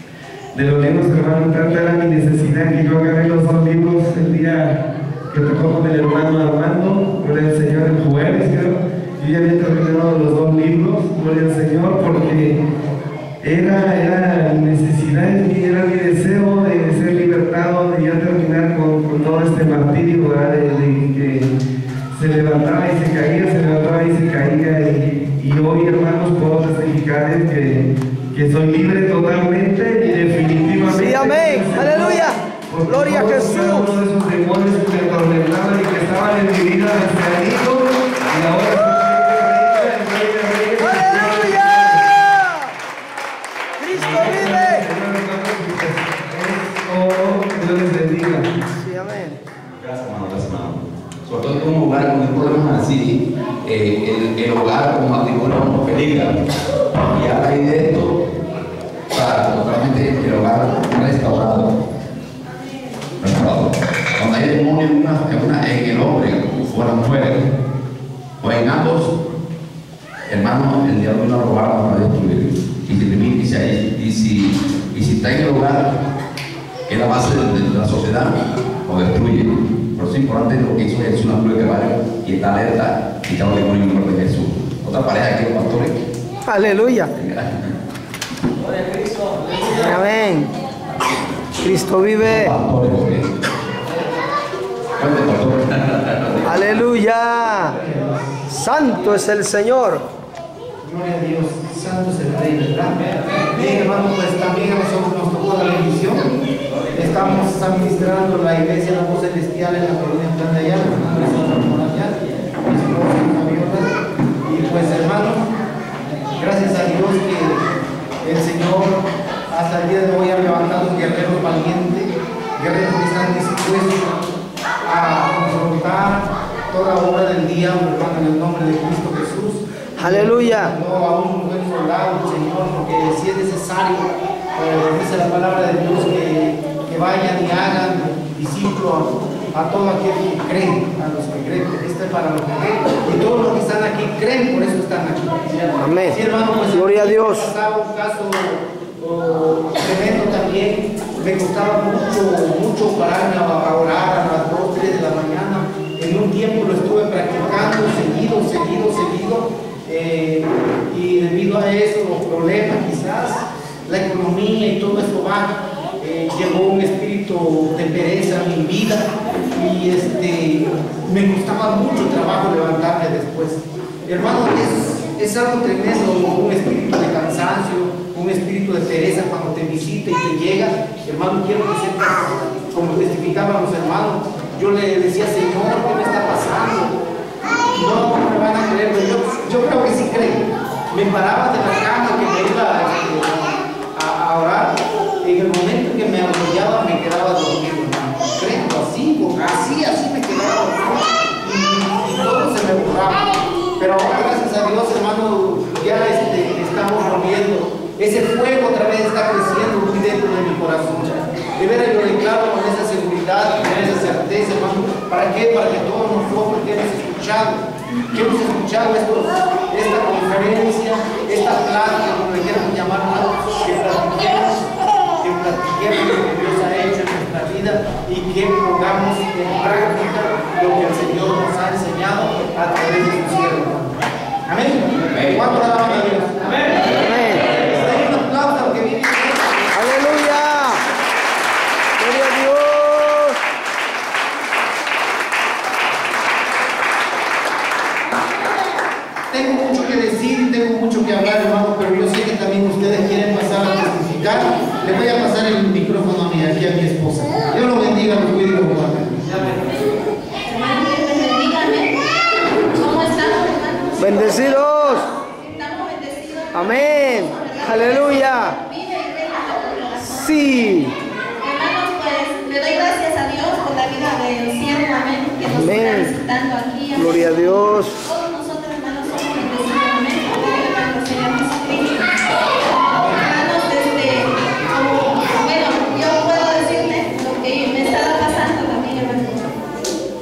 de los libros, hermano, tanta era mi necesidad que yo agarré los dos libros el día que tocó con el hermano Armando, gloria al Señor, el jueves. Yo ya había terminado los dos libros, gloria al Señor, porque era, era mi necesidad, era mi deseo de ser libertado, de ya terminar con, con todo este martirio, de que se levantaba y se caía, se levantaba y se caía. Y, y hoy, hermanos, puedo testificarles que, que soy libre totalmente Gloria a Jesús. cada uno de esos demonios que me atormentaban y que estaban en mi vida se han ido y ahora soy libre, rey de reyes, Aleluya. Cristo vive. Dios les bendiga. Sí, amén. Gracias, hermano, gracias, hermano. Sobre todo en un lugar con problemas así, eh, el, el hogar como matrimonio no peligra. Y a raíz de esto, para totalmente el hogar restaurado. Restaurado. Cuando hay demonio en, una, en, una- en el hombre, o en la mujer, ambos, hermano, el diablo vino a robar para destruir. Y si, y si, y si, y si está en el hogar, es la base de, de la sociedad, lo destruye. Por eso es importante lo que hizo Jesús en la cruz de Calvario y está alerta y está demonios en el nombre de Jesús. Otra pareja aquí, los pastores. Aleluya. Amén. Cristo vive. Pastores, porque. ¿Cuántos pastores? Aleluya. Santo es el Señor. Gloria a Dios. Santo es el Rey, ¿verdad? Bien, hermano, pues también a nosotros nos tocó la bendición. Estamos administrando la iglesia La Voz Celestial en la colonia Plan de allá. Y pues, hermano, gracias a Dios que el Señor hasta el día de hoy ha levantado guerreros valientes, guerreros que están dispuestos a confrontar toda obra del diablo, hermano, en el nombre de Cristo Jesús. Aleluya. No a un buen soldado, Señor, porque si es necesario, eh, dice la palabra de Dios que, que vayan y hagan discípulos a, todo aquel que cree, a los que creen, porque este es para los que creen. Y todos los que están aquí creen, por eso están aquí. Amén. Sí, hermano, pues, Gloria a Dios. un caso oh, tremendo también. Me costaba mucho, mucho pararme a, a orar a las 2, 3 de la mañana. En un tiempo lo estuve practicando seguido, seguido, seguido. eh, y debido a eso, los problemas quizás, la economía y todo eso baja, eh, llegó un espíritu de pereza a mi vida y este, me costaba mucho trabajo levantarme después. Hermano, es, es algo tremendo, un espíritu de cansancio, un espíritu de pereza cuando te visita y te llega. Hermano, quiero que sepas, como testificaban los hermanos, yo le decía, Señor, ¿qué me está pasando? No me van a creer, pero yo, yo creo que sí creen. Me paraba de la cama que me iba este, a, a orar, en el momento que me arrollaba me quedaba dormido. Creo así, porque así, así me quedaba dormido. Y, todo se me borraba. Pero ahora, gracias a Dios, hermano, ya este, estamos volviendo. Ese fuego otra vez está creciendo muy dentro de mi corazón. De veras yo declaro con esa seguridad, con esa certeza, hermano. ¿Para qué? Para que todos nosotros que hemos escuchado, que hemos escuchado estos, esta conferencia, esta plática, como le queramos llamar, hermano, que platiquemos, que platiquemos lo que Dios ha hecho en nuestra vida y que pongamos en práctica lo que el Señor nos ha enseñado a través de su siervo. Amén. ¿Cuánto le damos a Dios? Amén. Amén. Den un aplauso a los que vienen. Aleluya. Gloria a Dios. Tengo mucho que decir, tengo mucho que hablar, hermano, pero yo sé que también ustedes quieren pasar a testificar. Le voy a pasar el micrófono a mi, aquí a mi esposa. Dios lo bendiga, los cuide y los guarde. Hermano, Dios les bendiga, amén. ¿Cómo estamos, hermanos? Bendecidos. Estamos bendecidos. Amén. Aleluya. Sí. Hermanos, pues le doy gracias a Dios por la vida del siervo, amén, que nos está visitando aquí. amén. Gloria a Dios.